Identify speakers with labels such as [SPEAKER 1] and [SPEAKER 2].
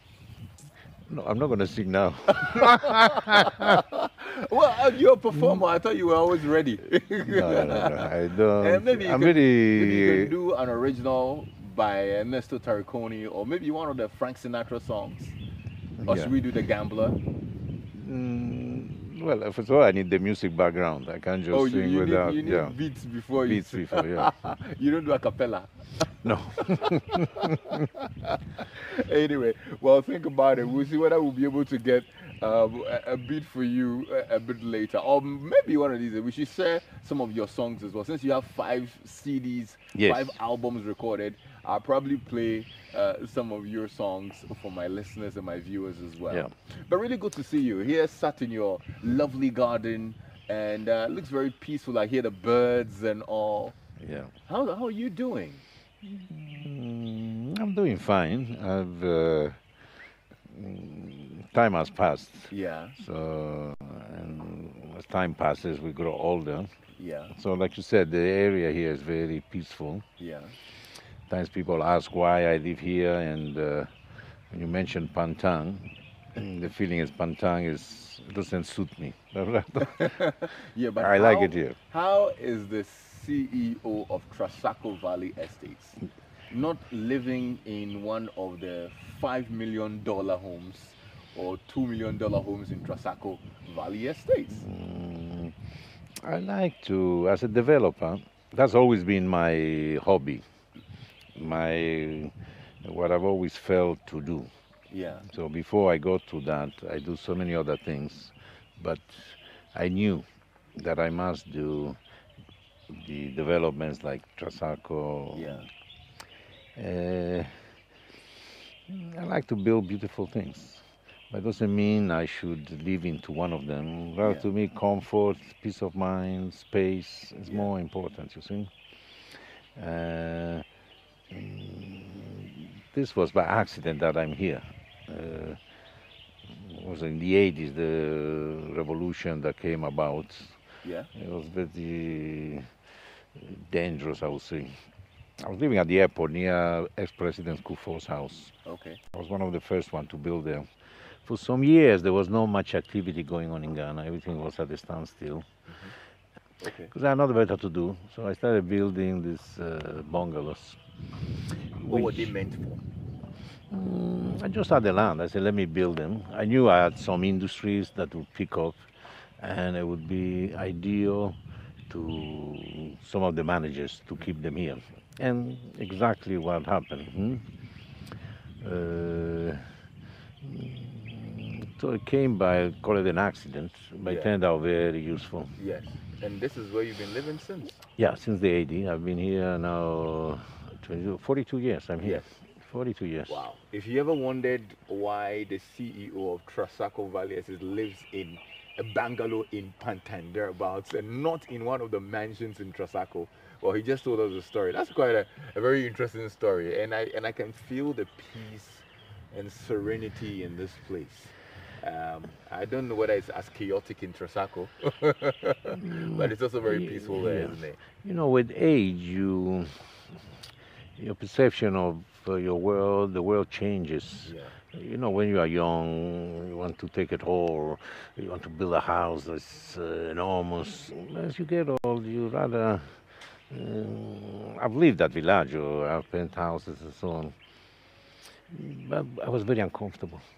[SPEAKER 1] No, I'm not going to sing now.
[SPEAKER 2] well, uh, you're a performer. I thought you were always ready.
[SPEAKER 1] no, no, no, I don't.
[SPEAKER 2] And maybe you
[SPEAKER 1] I'm
[SPEAKER 2] could-
[SPEAKER 1] really.
[SPEAKER 2] Maybe you can do an original by Ernesto Taricone, or maybe one of the Frank Sinatra songs. Or
[SPEAKER 1] Yeah.
[SPEAKER 2] should we do the Gambler?
[SPEAKER 1] Mm, well, first of all, I need the music background. I can't just
[SPEAKER 2] oh,
[SPEAKER 1] sing
[SPEAKER 2] you
[SPEAKER 1] without.
[SPEAKER 2] need, you need
[SPEAKER 1] yeah.
[SPEAKER 2] beats before
[SPEAKER 1] Beats
[SPEAKER 2] you.
[SPEAKER 1] before, yeah.
[SPEAKER 2] you don't do a cappella.
[SPEAKER 1] No.
[SPEAKER 2] anyway, well, think about it. We'll see whether we'll be able to get um, a, a beat for you a, a bit later, or maybe one of these. We should share some of your songs as well. Since you have five CDs,
[SPEAKER 1] Yes.
[SPEAKER 2] five albums recorded, I'll probably play uh, some of your songs for my listeners and my viewers as well.
[SPEAKER 1] Yeah.
[SPEAKER 2] But really good to see you here, sat in your lovely garden, and uh, looks very peaceful. I hear the birds and all.
[SPEAKER 1] yeah.
[SPEAKER 2] How, how are you doing?
[SPEAKER 1] Mm, I'm doing fine. I've. Uh, mm, time has passed.
[SPEAKER 2] Yeah,
[SPEAKER 1] So, and as time passes, we grow older.
[SPEAKER 2] yeah,
[SPEAKER 1] So, like you said, the area here is very peaceful.
[SPEAKER 2] yeah.
[SPEAKER 1] Times people ask why I live here, and uh, when you mention Pantang, the feeling is Pantang is doesn't suit me.
[SPEAKER 2] Yeah, but
[SPEAKER 1] I like it here.
[SPEAKER 2] How is the CEO of Trasacco Valley Estates not living in one of the five million dollar homes or two million dollar homes in Trasacco Valley Estates?
[SPEAKER 1] Mm, I like to, as a developer, that's always been my hobby, my what I've always felt to do.
[SPEAKER 2] Yeah,
[SPEAKER 1] So before I go to that, I do so many other things, but I knew that I must do the developments like Trasacco.
[SPEAKER 2] yeah,
[SPEAKER 1] Uh, I like to build beautiful things. That doesn't mean I should live into one of them. Well,
[SPEAKER 2] Yeah.
[SPEAKER 1] to me, comfort, peace of mind, space is
[SPEAKER 2] Yeah.
[SPEAKER 1] more important, you see. Uh, this was by accident that I'm here. Uh, it was in the 80s, the revolution that came about.
[SPEAKER 2] yeah.
[SPEAKER 1] It was very dangerous, I would say. I was living at the airport near ex-President Kufuor's house.
[SPEAKER 2] Okay,
[SPEAKER 1] I was one of the first one to build there. For some years, there was not much activity going on in Ghana. Everything was at a standstill
[SPEAKER 2] okay,
[SPEAKER 1] because I had nothing better to do. So I started building these uh, bungalows.
[SPEAKER 2] What were they meant for?
[SPEAKER 1] Mm, I just had the land. I said, let me build them. I knew I had some industries that would pick up, and it would be ideal to some of the managers to keep them here. And exactly what happened. hmm? Uh, so it came by, call it an accident, but
[SPEAKER 2] Yeah.
[SPEAKER 1] it turned out very useful.
[SPEAKER 2] Yes, and this is where you've been living since.
[SPEAKER 1] Yeah, since the 80, I've been here now 22, 42 years. I'm here.
[SPEAKER 2] Yes.
[SPEAKER 1] 42 years.
[SPEAKER 2] Wow. If you ever wondered why the CEO of Trasacco Valley lives in a bungalow in Pantang thereabouts and not in one of the mansions in Trasacco, well, he just told us a story. That's quite a, a very interesting story, and I and I can feel the peace and serenity in this place. Um, I don't know whether it's as chaotic in Trasacco, but it's also very peaceful there,
[SPEAKER 1] Yeah.
[SPEAKER 2] isn't it?
[SPEAKER 1] You know, with age, you your perception of uh, your world, the world changes.
[SPEAKER 2] Yeah.
[SPEAKER 1] You know, when you are young, you want to take it all. You want to build a house that's uh, enormous. As you get old, you rather. Uh, I've lived at Villaggio. I've penthouses and so on. But I was very uncomfortable